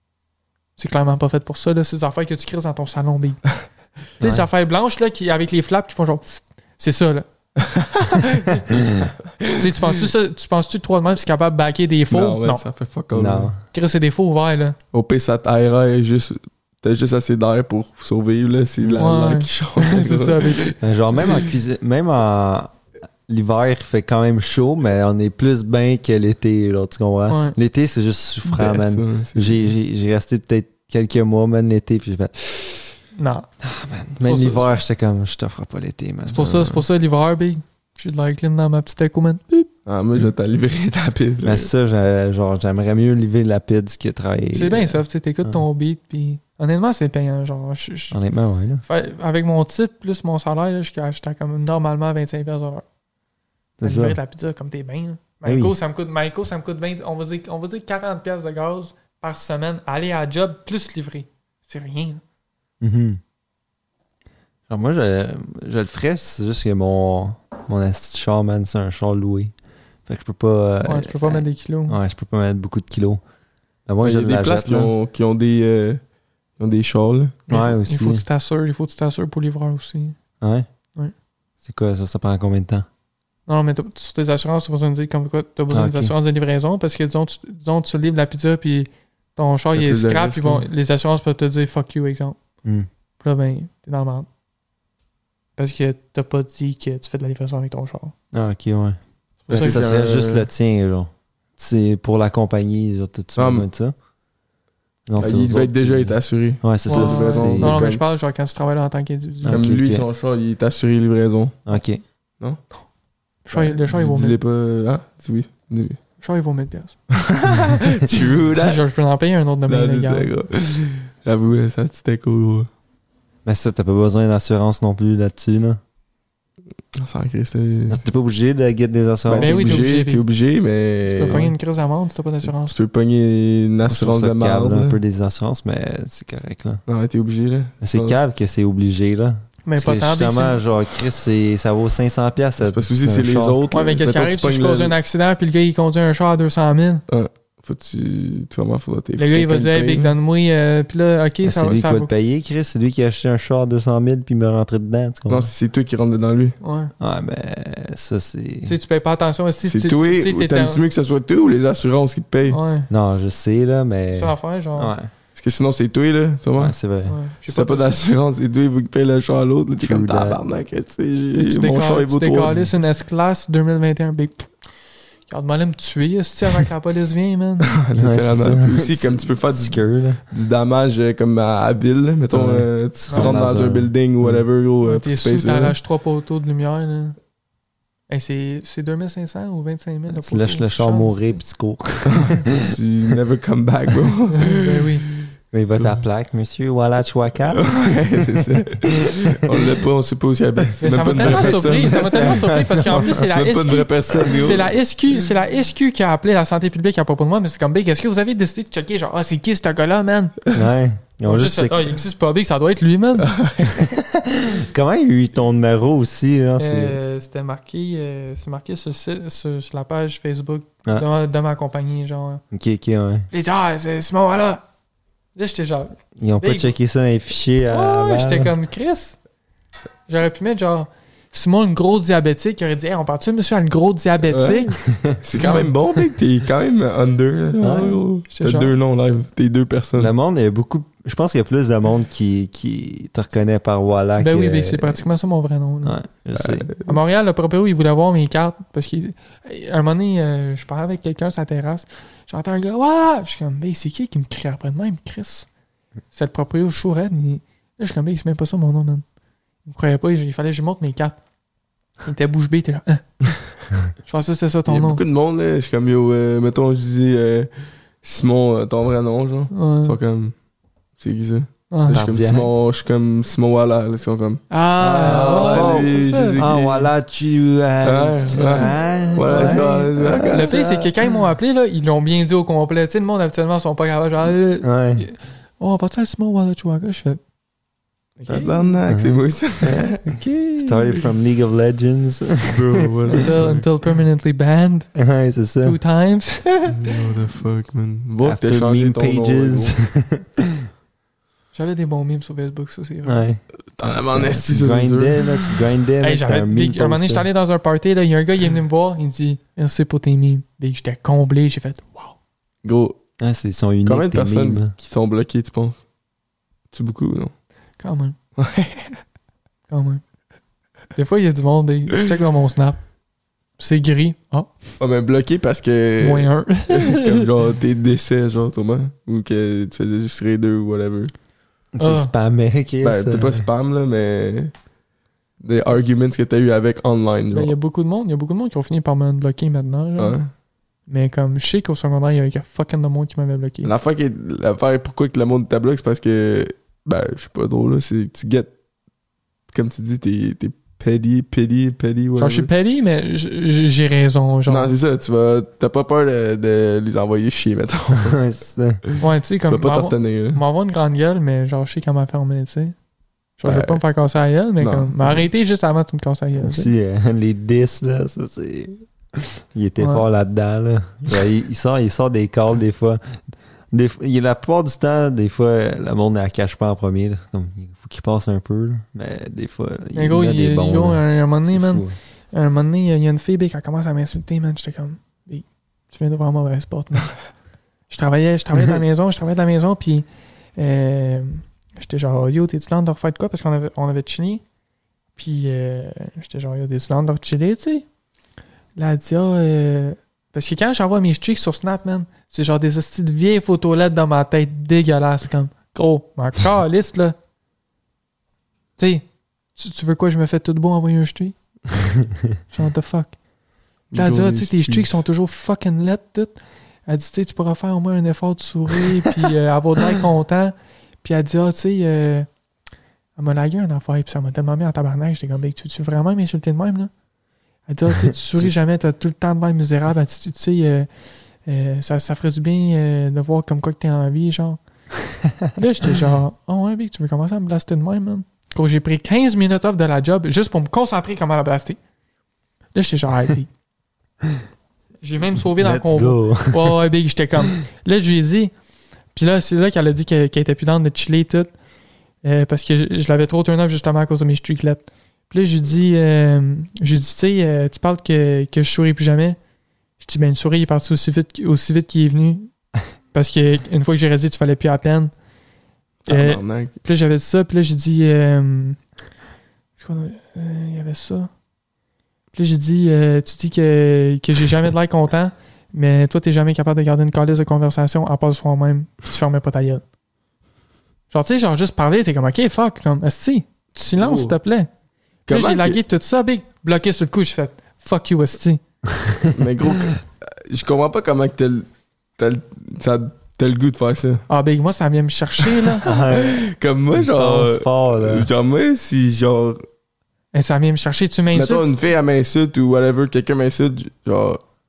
C'est clairement pas fait pour ça, là. C'est des affaires que tu crises dans ton salon, Big. tu sais, les Ouais. affaires blanches, là, qui, avec les flaps qui font genre. pfff. C'est ça, là. tu sais, tu penses-tu ça- tu penses-tu que toi-même, c'est capable de backer des faux? Non, Non. man, ça fait fuck all. Non. man. Chris, c'est des faux ouverts, là. Au pire, ça t'aérait juste. T'as juste assez d'air pour survivre, là. C'est de la Ouais. l'air qui chauffe. Euh, c'est ça, Big. Ben, Genre, même en cuisine, même en, l'hiver il fait quand même chaud, mais on est plus bien que l'été, là, tu comprends? Ouais. L'été, c'est juste souffrant, Ben, Ah, man. ça, c'est- J'ai- J'ai j'ai resté peut-être quelques mois, man, l'été, puis j'ai fait... Non. Même pour ça- l'hiver, j'étais comme, je t'offre pas l'été, man. C'est pour ça, c'est pour ça l'hiver, big. J'ai de l'air clean dans ma petite écho, man. Bip. Ah, moi, je vais t'en livrer ta piste. là. Mais ça, j'ai- genre, j'aimerais mieux lever la pide que travailler. C'est bien ça, tu sais, ouais. t'écoutes ton beat, puis honnêtement, c'est payant. Genre, je- je- Honnêtement, ouais, là. fait- avec mon type plus mon salaire, là, je cache t'as comme normalement 25$ à l'heure. C'est ça. Livrer de la pizza comme t'es bien. là. Ben oui. Maïko, ça me coûte, Maïko, ça me coûte 20, on va dire, on va dire 40$ de gaz par semaine, aller à job plus livrer. C'est rien. là. Mhm. Alors moi, je, je le ferais, c'est juste que mon, mon asti de char, man, c'est un char loué. Fait que je peux pas... euh, Ouais, tu peux pas mettre des kilos. ouais, je peux pas mettre beaucoup de kilos. À moins Il que y je a des la places jette, qui là. ont, qui ont des, euh, qui ont des châles. Il Ouais, faut- aussi. Il faut que tu t'assures, il faut que tu t'assures pour livreur aussi. Ouais? Ouais. C'est quoi ça? Ça prend combien de temps? Non, non, mais t'as- sur tes assurances, t'as besoin de dire comme quoi t'as besoin Ah, des ok. assurances de livraison parce que disons, tu, disons, tu livres la pizza puis ton char T'as il est plus de scrap, risques, ils vont, hein. les assurances peuvent te dire fuck you, exemple. Hmm. Puis là, ben, t'es dans le merde. Parce que t'as pas dit que tu fais de la livraison avec ton char. Ah, ok, ouais. C'est Ça, c'est pour ça que- que- serait euh, juste le tien, genre. C'est pour la compagnie, genre, t'as-tu Ah, besoin de ça? Non, Ah, c'est il aux devait autres, être déjà puis- être assuré. Ouais, c'est Ouais, ça. c'est- livraison. c'est- Non, non, comme- mais je parle genre quand tu travailles là en tant qu'individu. Ah. Comme Ok, lui, ok. son char, il est assuré livraison. Ok. Le char, il- le char, il vaut Dis- 1000 Dis-les pas. euh, Hein? Dis oui. Dis oui. Le char, il vaut 1000 piastres. True, Tu sais, genre, je peux en payer un autre de mes Non, gars. c'est ça, gros. J'avoue, euh, ça, c'était cool, Mais ça, t'as pas besoin d'assurance non plus là-dessus, là. gros. Ça en crée, c'est. T'es pas obligé de guider des assurances. Ben, t'es oui, t'es obligé, obligé, t'es obligé, mais. Tu peux pogner une crise d'amende si t'as pas d'assurance. Tu peux pogner une Je trouve assurance ça de cave, là, un peu merde. des assurances, mais c'est correct, là. Non, ouais, t'es obligé, là. Mais C'est Ouais. cave que c'est obligé, là. Mais Parce pas que tant dès que justement, c'est- genre, Chris, c'est- ça vaut 500 pièces C'est parce que si c'est les autres. Ouais, mais qu'est-ce qui arrive si je cause un accident? accident puis le gars il conduit un char à 200 000 Faut que tu. Tu vraiment, faut que Le gars, il va dire, hey, Big, donne-moi. euh, puis là, OK, Ah, Ben, C'est ça va. lui qui Ça va va. le payer, Chris. C'est lui qui a acheté un char à 200 000 puis il me rentré dedans, tu comprends? Non, c'est toi qui rentre dedans lui. Ouais. Ouais, mais ça, c'est... Tu sais, tu payes pas attention. Si tu- C'est tu- toi, tu sais, t'es t'aimes-tu mieux que ce soit toi ou les assurances qui te payent? dans- Ouais. Non, je sais, là, mais... C'est ça l'affaire, genre. Eh. Ouais, Parce que sinon, c'est toi, là. Tu vois? ouais, c'est vrai. Ouais. J'ai Si t'as pas de- d'assurance, c'est toi, il faut qu'il paye le char à l'autre. là, T'es True comme that. tabarnak, tu sais. Tu j'ai- Mon char est décolles- tu beau toi. décolles sur une S-Class 2021, Big. Regarde-moi là me tuer, si avant que la police vienne, man. Littéralement. Ouais, Puis c'est aussi, ça. comme tu peux faire du, Sticker, là. du dommage euh, comme à, à Ville, là. mettons, Ouais. euh, tu Ouais, rentres dans dans un un- building ou whatever, gros, euh, faut T'es que tu payes sous, ça. t'arraches trois poteaux de lumière, là. Hey, c'est c'est 2500 ou 25 000 Ah, Tu lâches le char mourir puis tu cours. Tu never come back, bro. ben oui. Mais il va ta plaque, monsieur Walachuaka. ouais, c'est ça. On l'a pas, on sait pas où c'est. Mais ça m'a tellement surpris, ça m'a tellement surpris parce qu'en plus, c'est la même pas une SQ vraie personne, gros. C'est la SQ, c'est la SQ qui a appelé la santé publique à propos de moi, mais c'est comme Big, est-ce que vous avez décidé de checker genre ah c'est qui ce gars-là, man? Ouais. Ils ont Ils juste fait, checké. Ah, il existe pas Big, ça doit être lui, man. Comment il y a eu ton numéro aussi, genre, Ah, c'est... Euh, C'était marqué, euh, c'est marqué sur, le site- sur, sur la page Facebook Ah. de, ma- de ma compagnie, genre. Ok, ok, ouais. J'ai dit ah c'est ce moment-là. Là j'étais genre Ils ont pas Big. checké ça dans les fichiers ah, avant. ouais, j'étais comme Chris. J'aurais pu mettre genre Simon une gros diabétique, il aurait dit hey, on parle-tu de monsieur à une gros diabétique? C'est quand même bon, mec. T'es quand même under. là. Ouais. gros. J'étais T'as genre- deux noms live. T'es deux Le Hmm. personnes. Euh, monde, il y a beaucoup. Je pense qu'il y a plus de monde qui, qui te reconnaît par Wallach. Ben oui, euh, mais c'est Euh, pratiquement ça mon vrai nom. là. Ouais, je sais. À Montréal, le proprio, il voulait voir mes cartes parce qu'à un moment donné, euh, je parlais avec quelqu'un sur la terrasse. J'entends un gars, Voilà! Je suis comme, ben, c'est qui qui me crie après de même, Chris? C'est le proprio Chourette. Là, je suis comme, ben, c'est même pas ça mon nom, man. Il me croyait pas, il fallait que je lui montre mes cartes. Il était bouche bée, il était là. Hein? je pensais que c'était ça Il y ton a nom. beaucoup de monde, là. Je suis comme, yo, euh, mettons, je dis euh, Simon, euh, ton vrai nom, Mm. genre. Ils sont Ouais. comme. C'est qui ça? Ah, Là, Je suis comme Tardiaque. Simon, je suis comme Simon Walla. là, Ils sont comme. Ah, Ah, ouais, lui, c'est ça. je- Ah, Wallach, tu. hein? Ouais, ouais. Voilà, tu vois, Ouais. Le pire, c'est que quand ils m'ont appelé, là, ils l'ont bien dit au complet. Tu sais, le monde, habituellement, ils sont pas capables. Genre, Euh, Ouais. oh, on va-tu à Simon Walachuaga? Je fais. Ok. Ah, Tabarnak, c'est moi ça. Started from League of Legends. Bro, voilà. Until, until permanently banned, ouais, c'est ça. two times. What the fuck, man. Bon, After Oh, t'as changé meme ton nom. gros. pages. J'avais des bons mimes sur Facebook, ça, c'est vrai. ouais. T'en avais Eh, en esti, Tu ça, c'est sûr. grindais, là, tu grindais. Hey, mec, t'as j'avais un Big, meme un moment donné, poster. j'étais allé dans un party, là, il y a un gars, il est venu me voir, il me dit Merci pour tes mimes. Big, j'étais comblé, j'ai fait Wow. Gros, Ah, c'est son unique. combien de tes memes, là. personnes qui sont bloquées, tu penses Tu beaucoup, non Quand même. Quand même. Des fois, il y a du monde, Big. Je check dans mon snap. C'est gris. Ah, Ah, mais bloqué parce que. moins un. comme genre tes décès, genre, Thomas. Ou que tu faisais juste rire d'eux ou whatever. T'es Ah. spammé, Chris. Ben, t'es pas spam, là, mais. Des arguments que t'as eu avec online, Ben, Il genre. y a beaucoup de monde. Il y a beaucoup de monde qui ont fini par me bloquer maintenant. genre. Hein? Mais comme je sais qu'au secondaire, il y avait fucking de monde qui m'avait bloqué. L'affaire, qui est- l'affaire pourquoi que le monde te bloque, c'est parce que. Ben, je sais pas drôle, là. C'est tu get. Comme tu dis, t'es, t'es petty, petty, petty, Genre, whatever. je suis petty, mais j- j- j'ai raison. Genre, Non, c'est ça, tu vas. T'as pas peur de, de les envoyer chier, mettons. Ouais, c'est ça. ouais, tu sais, tu vas comme. pas m'avoir- t'obtenir, M'envoie une grande gueule, mais genre, je sais comment fermer, tu sais. Genre, je vais Ben, pas me faire casser la gueule, mais non, comme. c'est ça. M'arrêter juste avant que tu me casses la gueule. tu sais. Euh, Aussi, euh, les 10, là, ça, c'est. Il était Ouais. fort là-dedans, là. Genre, il, il sort, il sort des calls, des fois. Des, fois- il, la plupart du temps, des fois, le monde ne la cache pas en premier. là. Comme, il faut qu'il passe un peu, là. Mais des fois, il Mais gros, y a il des il- bons. gros, là. un, un moment donné, C'est man, fou. un moment donné, il y a- il y a une fille, ben, qui commence à m'insulter, man. J'étais comme, Hey, tu viens d'ouvrir un mauvais spot, man. je travaillais, je travaillais de la maison, je travaillais de la maison, puis euh, j'étais genre, yo, t'es-tu dans de refaire de quoi? Parce qu'on avait, on avait chillé. Puis euh, j'étais genre, yo, t'es-tu dans de chiller, tu sais? Là, elle dit, ah, euh, parce que quand j'envoie mes chicks sur Snap, man, c'est genre des hosties de vieilles photos LED dans ma tête dégueulasse, comme, gros, ma caliste, là. Tu sais, tu- tu veux quoi, je me fais tout beau envoyer un ch'ti? Genre, the fuck. Puis là. elle dit, ah, tu sais, tes chicks sont toujours fucking lettres, toutes. Elle dit, tu sais, tu pourras faire au moins un effort de sourire, puis euh, avoir de l'air content. Puis elle dit, ah, tu sais, euh, elle m'a lagué un affaire, puis ça m'a tellement mis en tabarnak. J'étais comme, ben, tu veux vraiment m'insulter de même, là? Elle dit, ah, tu sais, tu souris jamais, t'as tout le temps de l'air misérable. Elle dit, tu tu sais, euh, euh, ça, ça ferait du bien euh, de voir comme quoi que t'es en vie, genre. là, j'étais genre, oh ouais, Vic, tu veux commencer à me blaster de même, man? Quand j'ai pris 15 minutes off de la job juste pour me concentrer comment la blaster. Là, j'étais genre, hey, Vic. J'ai même sauvé dans le Let's combo. go. Ouais, ouais, big, j'étais comme. Là, je lui ai dit. Puis là, c'est là qu'elle a dit qu'elle qu'elle était plus dans de chiller et tout. euh, parce que je, je l'avais trop turn off justement à cause de mes streaklets. Puis là, je lui dis, euh, je lui dis, tu sais, euh, tu parles que, que je souris plus jamais. Je dis, ben, le sourire il est parti aussi vite, aussi vite qu'il est venu. Parce que une fois que j'ai réalisé, tu fallais plus à peine. Euh, Tabarnak. puis là, j'avais dit ça, puis là, j'ai dit. euh, c'est quoi, euh, il y avait ça. Puis là, j'ai dit, euh, tu dis que, que j'ai jamais de l'air content, mais toi, t'es jamais capable de garder une calice de conversation à part de soi-même, puis tu fermais pas ta gueule. Genre, tu sais, genre, juste parler, t'es comme, ok, fuck, comme, esti, tu silences, Oh. s'il te plaît. Puis Comment là, j'ai que- lagué tout ça, big, bloqué sur le coup, j'ai fait, fuck you, esti. Mais gros, que- je comprends pas comment que t'as le- t'as le- ça- t'as le goût de faire ça. Ah, big, moi, ça vient me chercher, là. Ouais, Comme moi, Ah, genre. euh, pense fort, là. Genre, moi, si genre. Et Eh, ça vient me chercher, tu Mettons une m'insultes. fille, elle m'insulte ou whatever, quelqu'un m'insulte, genre.